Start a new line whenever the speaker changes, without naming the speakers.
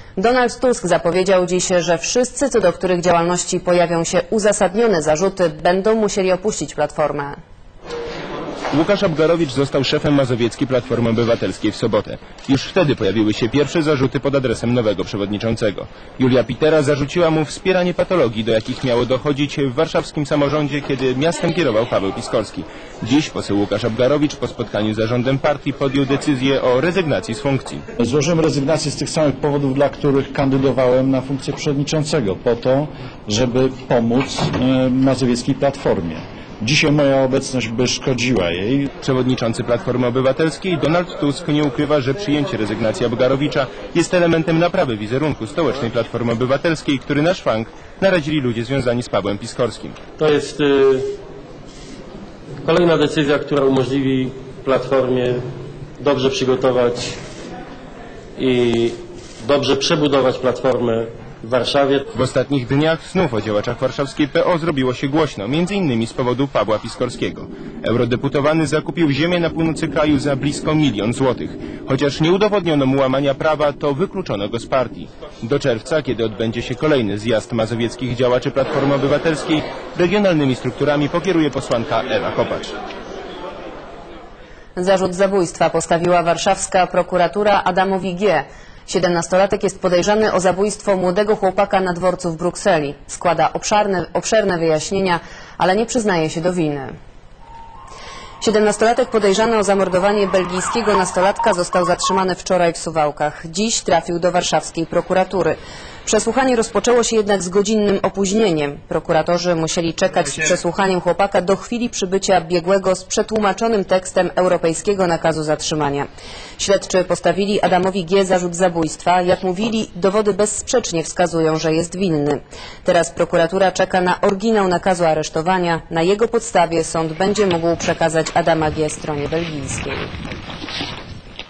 Donald Tusk zapowiedział dziś, że wszyscy, co do których działalności pojawią się uzasadnione zarzuty, będą musieli opuścić Platformę.
Łukasz Abgarowicz został szefem mazowieckiej Platformy Obywatelskiej w sobotę. Już wtedy pojawiły się pierwsze zarzuty pod adresem nowego przewodniczącego. Julia Pitera zarzuciła mu wspieranie patologii, do jakich miało dochodzić w warszawskim samorządzie, kiedy miastem kierował Paweł Piskorski. Dziś poseł Łukasz Abgarowicz po spotkaniu z zarządem partii podjął decyzję o rezygnacji z funkcji.
Złożyłem rezygnację z tych samych powodów, dla których kandydowałem na funkcję przewodniczącego, po to, żeby pomóc e, mazowieckiej Platformie. Dzisiaj moja obecność by szkodziła jej.
Przewodniczący Platformy Obywatelskiej Donald Tusk nie ukrywa, że przyjęcie rezygnacji Abgarowicza jest elementem naprawy wizerunku stołecznej Platformy Obywatelskiej, który na szwank naradzili ludzie związani z Pawłem Piskorskim.
To jest y, kolejna decyzja, która umożliwi Platformie dobrze przygotować i dobrze przebudować Platformę w Warszawie.
W ostatnich dniach znów o działaczach warszawskiej PO zrobiło się głośno, między innymi z powodu Pawła Piskorskiego. Eurodeputowany zakupił ziemię na północy kraju za blisko milion złotych. Chociaż nie udowodniono mu łamania prawa, to wykluczono go z partii. Do czerwca, kiedy odbędzie się kolejny zjazd mazowieckich działaczy Platformy Obywatelskiej, regionalnymi strukturami pokieruje posłanka Ewa Kopacz.
Zarzut zabójstwa postawiła warszawska prokuratura Adamowi G. 17-latek jest podejrzany o zabójstwo młodego chłopaka na dworcu w Brukseli. Składa obszerne, obszerne wyjaśnienia, ale nie przyznaje się do winy. 17-latek podejrzany o zamordowanie belgijskiego nastolatka został zatrzymany wczoraj w Suwałkach. Dziś trafił do warszawskiej prokuratury. Przesłuchanie rozpoczęło się jednak z godzinnym opóźnieniem. Prokuratorzy musieli czekać z przesłuchaniem chłopaka do chwili przybycia biegłego z przetłumaczonym tekstem europejskiego nakazu zatrzymania. Śledczy postawili Adamowi G. zarzut zabójstwa. Jak mówili, dowody bezsprzecznie wskazują, że jest winny. Teraz prokuratura czeka na oryginał nakazu aresztowania. Na jego podstawie sąd będzie mógł przekazać Adama G. stronie belgijskiej.